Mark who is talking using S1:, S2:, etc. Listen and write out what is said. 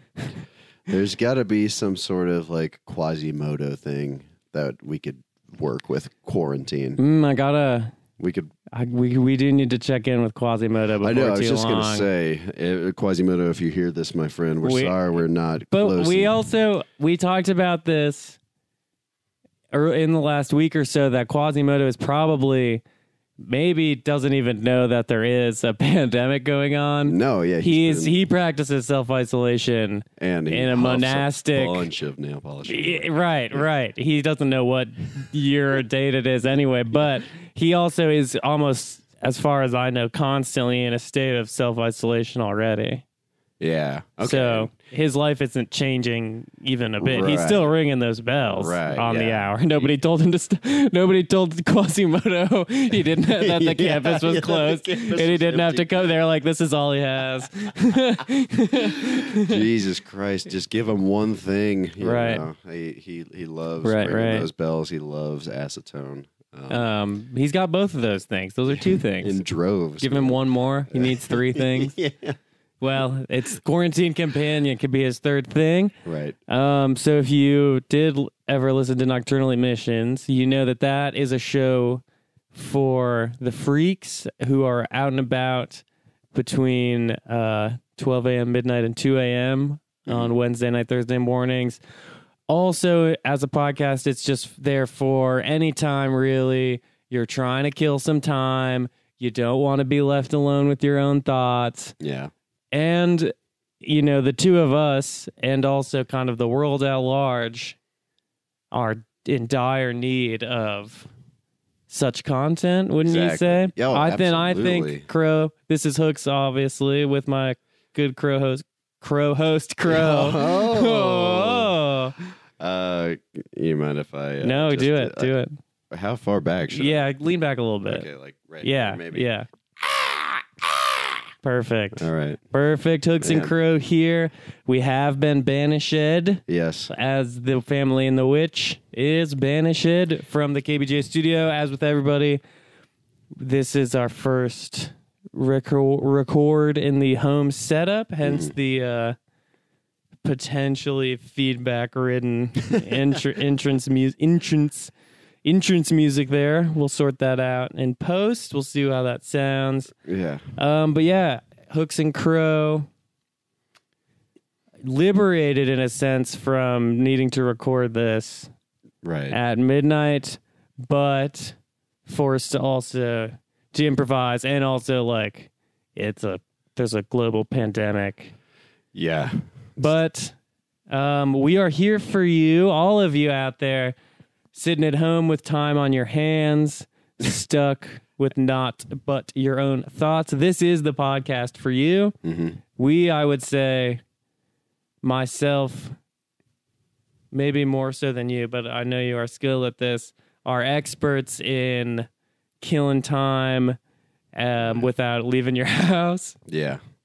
S1: There's got to be some sort of like Quasimodo thing that we could work with quarantine.
S2: Mm, I gotta
S1: We could.
S2: I, we we do need to check in with Quasimodo before
S1: I know. I was
S2: too
S1: just
S2: long.
S1: gonna say, eh, Quasimodo, if you hear this, my friend, we're
S2: We-
S1: sorry we're not.
S2: but
S1: close
S2: we
S1: and-
S2: also we talked about this ear- in the last week or so that Quasimodo is probably maybe doesn't even know that there is a pandemic going on.
S1: No, yeah,
S2: He's
S1: been-
S2: he practices self isolation.
S1: and he
S2: in a
S1: huffs
S2: monastic-
S1: bunch of nail polish.
S2: Right, right. He doesn't know what year or date it is anyway, but he also is almost, as far as I know, constantly in a state of self isolation already.
S1: Yeah. Okay.
S2: So his life isn't changing even a bit. He's
S1: Right.
S2: still ringing those bells
S1: Right,
S2: on the
S1: yeah.
S2: hour. Nobody told him to. St- nobody told Quasimodo he didn't have, that the
S1: Yeah,
S2: campus was
S1: yeah, the
S2: closed
S1: campus
S2: and he
S1: was
S2: didn't have to
S1: empty.
S2: come there. Like this is all he has.
S1: Jesus Christ, just give him one thing. you
S2: Right.
S1: know. He he he loves
S2: Right,
S1: ringing
S2: right.
S1: those bells. He loves acetone. Um,
S2: um, he's got both of those things. Those are two things.
S1: in droves.
S2: Give him
S1: man.
S2: one more. He needs three things.
S1: yeah.
S2: Well, it's quarantine companion could be his third thing.
S1: Right.
S2: Um, so if you did l- ever listen to Nocturnal Emissions, you know that that is a show for the freaks who are out and about between uh, 12 a.m. midnight and 2 a.m. on Wednesday night, Thursday mornings. Also, as a podcast, it's just there for any time really. You're trying to kill some time. You don't want to be left alone with your own thoughts
S1: Yeah.
S2: and you know the two of us and also kind of the world at large are in dire need of such content wouldn't you
S1: Exactly.
S2: say
S1: Yeah, oh,
S2: i think i
S1: absolutely.
S2: think crow this is hooks obviously with my good crow host crow host crow
S1: Oh. Uh, you mind if I? Uh,
S2: no
S1: just,
S2: do it
S1: uh,
S2: do it
S1: How far back? Should I-
S2: yeah lean back a little bit
S1: Okay, like right.
S2: yeah
S1: here, maybe. Ah,
S2: yeah perfect
S1: All right.
S2: perfect hooks and
S1: Man.
S2: crow here we have been banished
S1: Yes.
S2: as the family and the witch is banished from the KBJ studio. As with everybody, this is our first record record in the home setup, hence the uh, potentially feedback ridden entr- entrance music entrance entrance music there. We'll sort that out in post. We'll see how that sounds.
S1: Yeah.
S2: Um, but yeah, Hooks and Crow liberated in a sense from needing to record this
S1: Right.
S2: at midnight, but forced to also to improvise and also like it's a there's a global pandemic.
S1: yeah.
S2: But um, we are here for you, all of you out there sitting at home with time on your hands, stuck with not but your own thoughts. This is the podcast for you.
S1: hmm
S2: We, I would say, myself, maybe more so than you, but I know you are skilled at this, are experts in killing time um, without leaving your house
S1: Yeah.